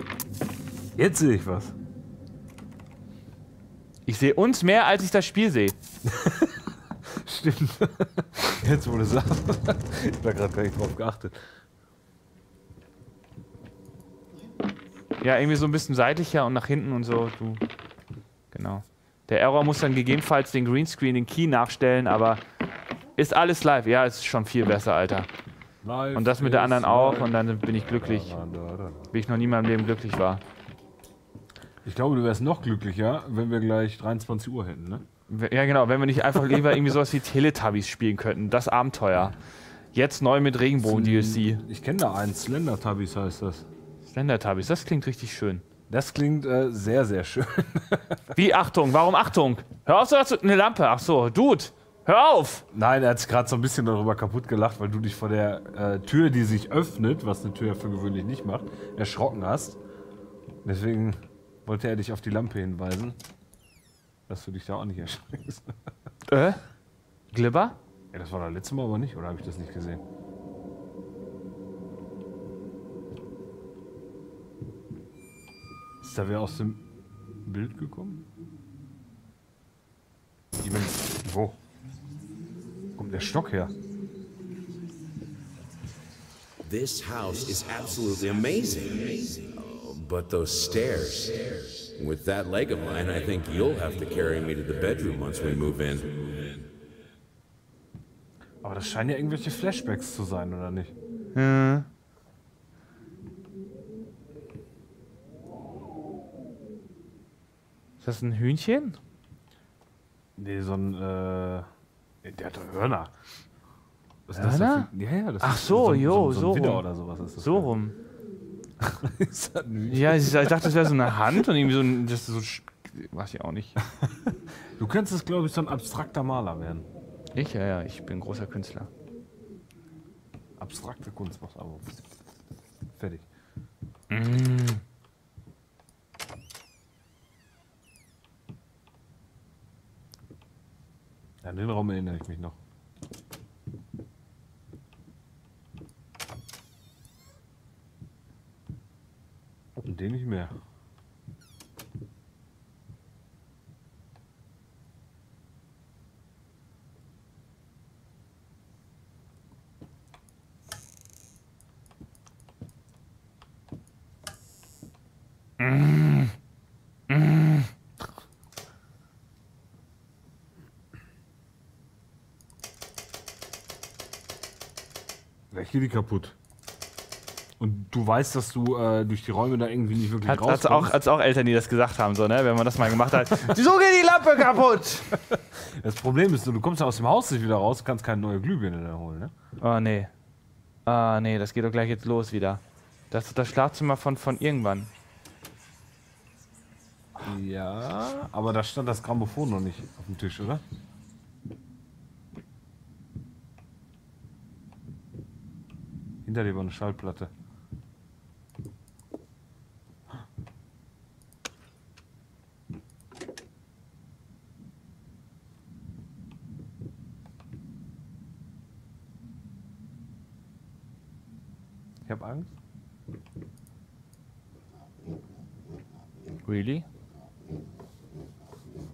Jetzt sehe ich was. Ich sehe uns mehr, als ich das Spiel sehe. Stimmt. Jetzt, wo du sagst. ich habe da gerade gar nicht drauf geachtet. Ja, irgendwie so ein bisschen seitlicher und nach hinten und so. Du. Genau. Der Error muss dann gegebenenfalls den Greenscreen, den Key nachstellen, aber ist alles live. Ja, ist schon viel besser, Alter. Und das mit der anderen auch und dann bin ich glücklich. Wie ich noch nie in meinem Leben glücklich war. Ich glaube, du wärst noch glücklicher, wenn wir gleich 23 Uhr hätten, ne? Ja, genau, wenn wir nicht einfach lieber irgendwie sowas wie Teletubbies spielen könnten. Das Abenteuer. Jetzt neu mit Regenbogen-DLC. Ich kenne da einen, Slender Tubbies heißt das. Slender-Tubbies, das klingt richtig schön. Das klingt äh, sehr, sehr schön. Wie, Achtung, warum Achtung? Hör auf, so. Eine Lampe, ach so, Dude, hör auf! Nein, er hat sich gerade so ein bisschen darüber kaputt gelacht, weil du dich vor der äh, Tür, die sich öffnet, was eine Tür ja für gewöhnlich nicht macht, erschrocken hast. Deswegen wollte er dich auf die Lampe hinweisen, dass du dich da auch nicht erschreckst. Äh? Glibber? Ja, das war das letzte Mal aber nicht, oder habe ich das nicht gesehen? Ist da wer aus dem Bild gekommen? Bin, wo? Kommt der Stock her? This house is absolutely amazing. Oh, but those stairs. With that leg of mine, I think you'll have to carry me to the bedroom once we move in. Aber das scheinen ja irgendwelche Flashbacks zu sein, oder nicht? Ist das ein Hühnchen? Nee, so ein, äh, der hat doch Hörner. Was ist Hörner? für- Ja, ja, das Ach ist so, so, jo, so, so so rum. oder sowas ist das. So rum. ist das? Ja, ich, ich dachte, das wäre so eine Hand und irgendwie so ein. Das so. Weiß ich auch nicht. Du könntest, glaube ich, so ein abstrakter Maler werden. Ich, ja, ja, ich bin großer Künstler. Abstrakte Kunst macht aber. Fertig. An den Raum erinnere ich mich noch. Und den nicht mehr. Die kaputt. Und du weißt, dass du äh, durch die Räume da irgendwie nicht wirklich Hat, hat's rauskommst. auch, hat's auch Eltern, die das gesagt haben, so, ne? Wenn man das mal gemacht hat. so geht die Lampe kaputt! Das Problem ist, du kommst ja aus dem Haus nicht wieder raus, kannst keine neue Glühbirne holen, ne? Oh, nee. Ah, nee, das geht doch gleich jetzt los wieder. Das ist das Schlafzimmer von, von irgendwann. Ja, aber da stand das Grammophon noch nicht auf dem Tisch, oder? Hinter dir war eine Schallplatte. Ich hab Angst. Really?